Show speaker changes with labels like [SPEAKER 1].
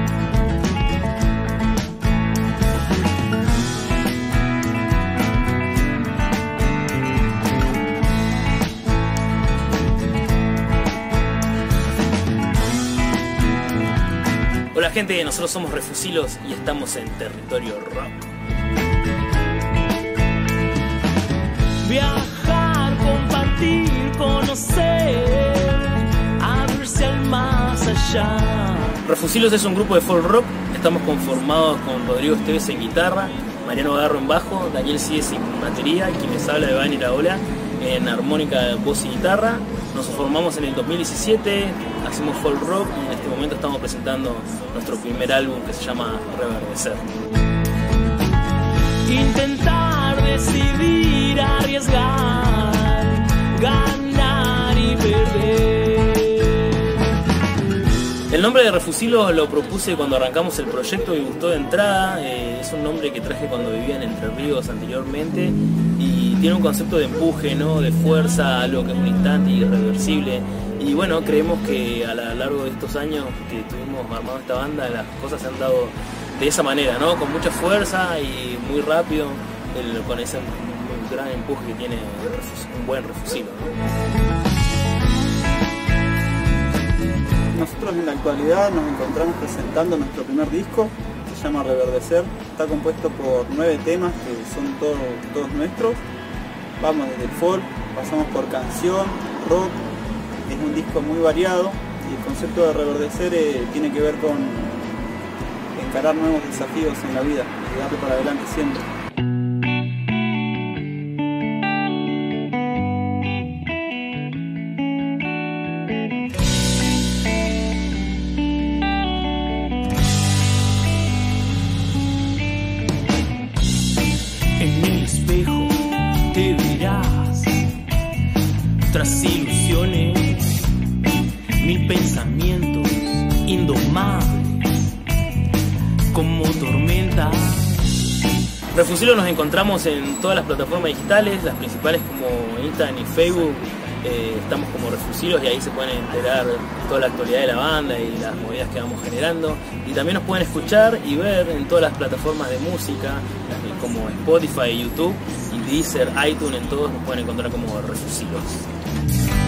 [SPEAKER 1] Hola gente, nosotros somos Refusilos y estamos en territorio rock.
[SPEAKER 2] Viajar, compartir, conocer, abrirse al más allá.
[SPEAKER 1] Refusilos es un grupo de folk rock, estamos conformados con Rodrigo Esteves en guitarra, Mariano Garro en bajo, Daniel Sies en batería, quien les habla de Bani Iraola en armónica, voz y guitarra. Nos formamos en el 2017, hacemos folk rock y en este momento estamos presentando nuestro primer álbum que se llama Reverdecer.
[SPEAKER 2] Intentar decidir, arriesgar, ganar y perder.
[SPEAKER 1] El nombre de Refusilos lo propuse cuando arrancamos el proyecto y gustó de entrada. eh, es un nombre que traje cuando vivía en Entre Ríos anteriormente y tiene un concepto de empuje, ¿no? de fuerza, algo que es un instante irreversible. Y bueno, creemos que a lo largo de estos años que estuvimos armando esta banda, las cosas se han dado de esa manera, ¿no? con mucha fuerza y muy rápido, con ese gran empuje que tiene un buen Refusilo. ¿no?
[SPEAKER 3] Nosotros en la actualidad nos encontramos presentando nuestro primer disco, se llama Reverdecer. Está compuesto por nueve temas que son todos nuestros. Vamos desde el folk, pasamos por canción, rock. Es un disco muy variado y el concepto de Reverdecer eh, tiene que ver con encarar nuevos desafíos en la vida y darle para adelante siempre.
[SPEAKER 2] Tras ilusiones, mil pensamientos indomables como tormentas.
[SPEAKER 1] Refusilo nos encontramos en todas las plataformas digitales, las principales como Instagram y Facebook. eh, estamos como Refusilos y ahí se pueden enterar toda la actualidad de la banda y las movidas que vamos generando. Y también nos pueden escuchar y ver en todas las plataformas de música eh, como Spotify, YouTube y Deezer, iTunes, en todos nos pueden encontrar como Refusilos.